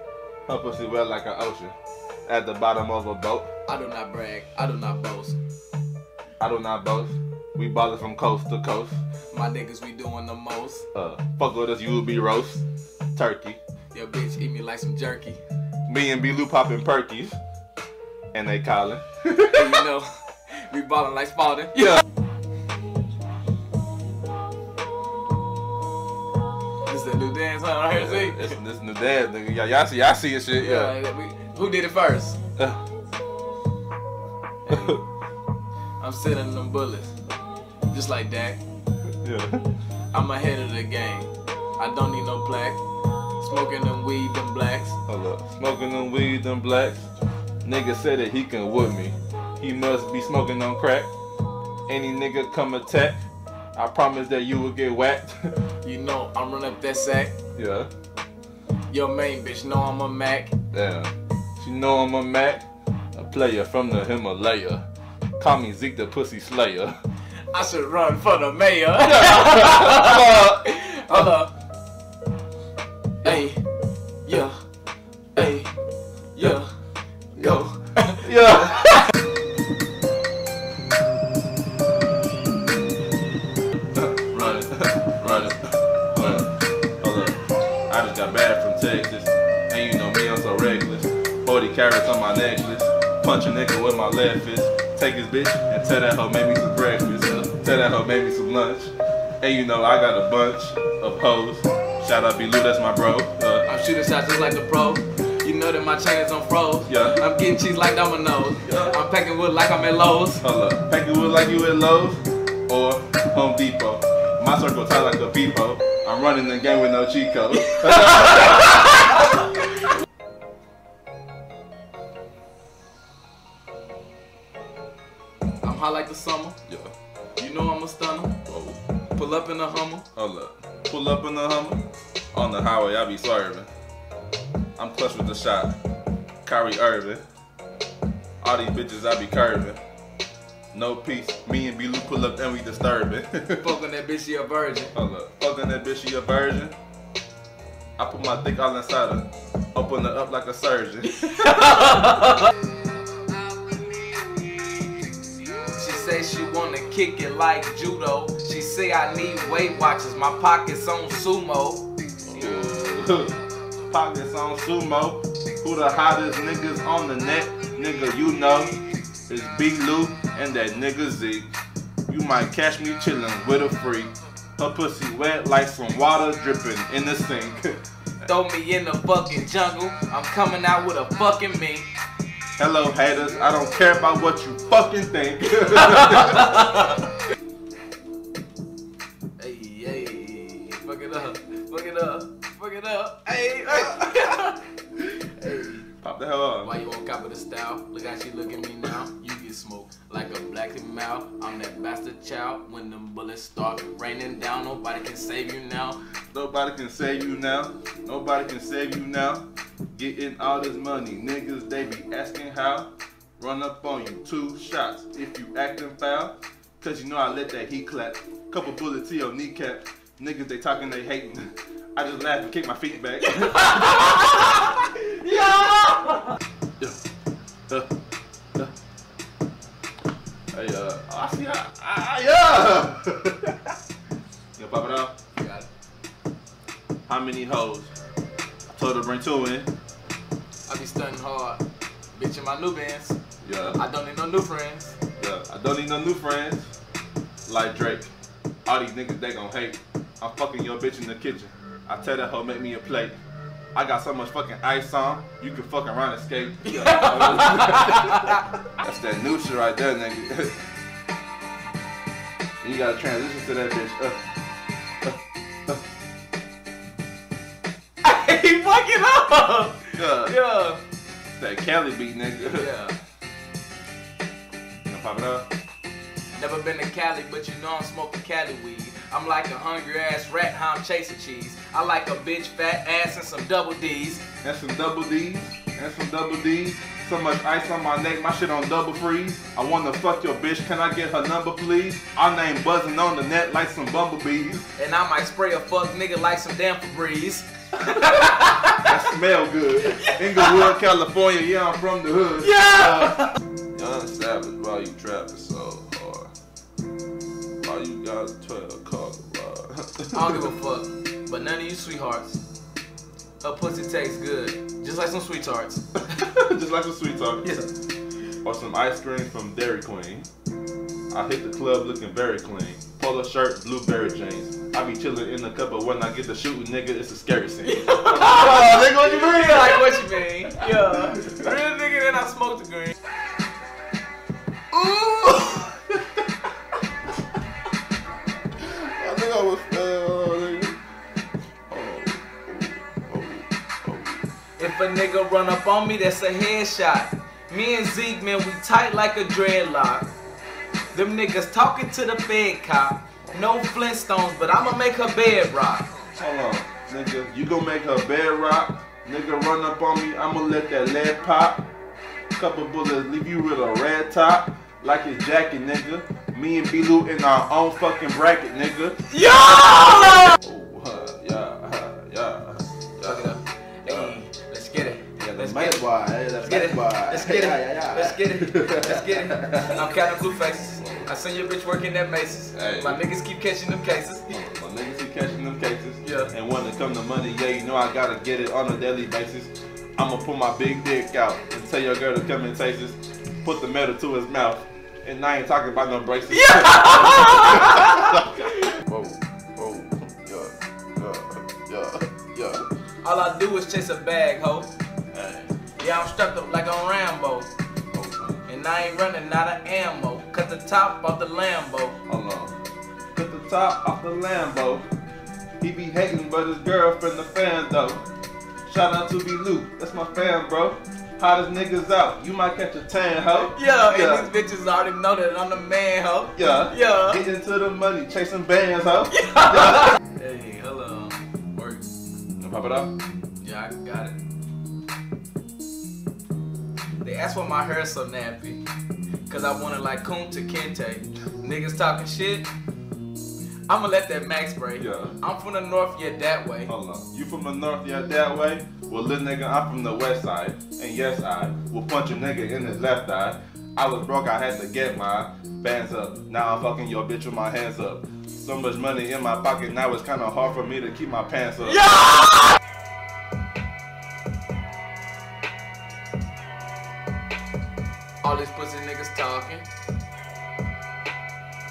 Her pussy wet like an ocean at the bottom of a boat. I do not brag. I do not boast. I do not boast. We ballin' from coast to coast. My niggas, we doing the most. Uh, fuck with us, you will be roast. Turkey. Yo, bitch eat me like some jerky. Me and B Lou popping perkies. And they calling. And you know, we ballin' like Spalding. Yeah. This is a new dance, huh? Right here, see? This, this new dad, nigga. Yeah, y'all see, y'all see this shit. Yeah. Yeah, we, who did it first? I'm sitting them bullets. Just like Dak. Yeah. I'm ahead of the game. I don't need no plaque. Smoking them weed, them blacks. Hold up. Smoking them weed, them blacks. Nigga said that he can whip me. He must be smoking on crack. Any nigga come attack. I promise that you will get whacked. You know I'm running up that sack. yeah. Your main bitch know I'm a Mac. Damn. She know I'm a Mac. A player from the Himalaya. Call me Zeke the Pussy Slayer. I should run for the mayor. Hold up. Hey, yeah, hey, yeah, go. yeah. Run it, run it, run it. Hold up. I just got back from Texas. And you know me, I'm so reckless. 40 carats on my necklace. Punch a nigga with my left fist. Take his bitch and tell that hoe make me some And you know I got a bunch of hoes. Shout out B Lou, that's my bro. Uh, I'm shooting shots just like the pro. You know that my chain is on froze. Yeah. I'm getting cheese like dominoes. Yeah. I'm packing wood like I'm at Lowe's. Hold up. Pack it wood like you at Lowe's or Home Depot. My circle tight like a peepo. I'm running the game with no cheat code. I'm hot like the summer. yeah. You know I'm a stunner. Pull up in the Hummer. Hold up. Pull up in the Hummer. On the highway, I be swerving. I'm clutch with the shot. Kyrie Irving. All these bitches I be curving. No peace. Me and B Lou pull up and we disturbing. Fucking that bitch, she a virgin. Hold up. Fucking that bitch, she a virgin. I put my dick all inside her. Open her up like a surgeon. She wanna kick it like judo. She say I need Weight Watchers. My pockets on sumo. Pockets on sumo. Who the hottest niggas on the net? Nigga, you know. It's Big Lou and that nigga Zeke. You might catch me chillin' with a freak. Her pussy wet like some water dripping in the sink. Throw me in the fucking jungle. I'm coming out with a fucking mink. Hello haters, I don't care about what you fucking think. Hey, hey, fuck it up, fuck it up, fuck it up. Hey, hey. The hell. Why you won't copy the style? Look how she look at me now. You get smoked like a black mouth. I'm that bastard child. When them bullets start raining down, nobody can save you now. Nobody can save you now. Nobody can save you now. Getting all this money, niggas they be asking how. Run up on you, two shots if you acting foul. Cause you know I let that heat clap. Couple bullets to your kneecap. Niggas they talking they hating. I just laugh and kick my feet back. Hey, uh, I see, I, I, yeah. you pop it? You got it. How many hoes? I told her to bring two in. I be stunning hard. Bitch in my new bands. Yeah, I don't need no new friends. yeah. I don't need no new friends. Like Drake. All these niggas they gon' hate. I'm fucking your bitch in the kitchen. I tell that hoe make me a plate. I got so much fucking ice on, you can fucking run and skate. That's that new shit right there, nigga. you gotta transition to that bitch. Uh, hey, fuck it up. yeah. Yeah. That Cali beat, nigga. Yeah. You gonna pop it up? Never been to Cali, but you know I'm smoking Cali weed. I'm like a hungry ass rat, how I'm chasing cheese. I like a bitch fat ass and some double D's. And some double D's. And some double D's. So much ice on my neck, my shit on double freeze. I wanna fuck your bitch, can I get her number please? Our name buzzing on the net like some bumblebees. And I might spray a fuck nigga like some damn Febreze. That smell good. Inglewood, California, yeah, I'm from the hood. Yeah! Uh, Young Savage, why you trapping so hard? Why you got a 12 car garage? I don't give a fuck. But none of you sweethearts a pussy tastes good, just like some sweet tarts. Just like some sweet talk. Yeah. Or some ice cream from Dairy Queen. I hit the club looking very clean. Polo shirt, blueberry jeans. I be chilling in the cup, but when I get the shooting, nigga, it's a scary scene. oh, nigga, what you mean? Like what you mean? Yeah. Real nigga, then I smoke the green. I If a nigga run up on me, that's a headshot. Me and Zeke, man, we tight like a dreadlock. Them niggas talking to the Fed cop. No Flintstones, but I'ma make her bed rock. Hold on, nigga. You gon' make her bed rock. Nigga run up on me, I'ma let that lead pop. Couple bullets leave you with a red top. Like it's jacket, nigga. Me and B-Lou in our own fucking bracket, nigga. Yo! It. Let's get it. boy, Let's get it. boy. Let's get it. Let's get it. Let's get it. I'm counting blue faces. I seen your bitch working that Macy's. Hey. My niggas keep catching them cases. My niggas keep catching them cases. Yeah. And when it come to money, yeah, you know I gotta get it on a daily basis. I'ma pull my big dick out and tell your girl to come and taste this. Put the metal to his mouth. And I ain't talking about no braces. Yeah. whoa, whoa, yeah, yeah, yeah, yeah. All I do is chase a bag, ho. Yeah, I'm strapped up like on Rambo. And I ain't running out of ammo. Cut the top off the Lambo. hold on. Cut the top off the Lambo. He be hating, but his girlfriend the fan though. Shout out to B Lou, that's my fan, bro. Hottest niggas out, you might catch a tan, ho. Yeah, yeah. and these bitches already know that I'm the man, ho. Yeah. Yeah. Get into the money, chasing bands, ho. Hey, hold on. Work. Pop it up. Yeah, I got it. Asked why my hair's so nappy. Cause I want it like Kunta Kinte. Niggas talking shit. I'ma let that max break. Yeah. I'm from the north, yeah, that way. Hold on. You from the north, yeah, that way? Well, little nigga, I'm from the west side. And yes, I will punch a nigga in his left eye. I was broke, I had to get my bands up. Now I'm fucking your bitch with my hands up. So much money in my pocket, now it's kinda hard for me to keep my pants up. All these pussy niggas talking.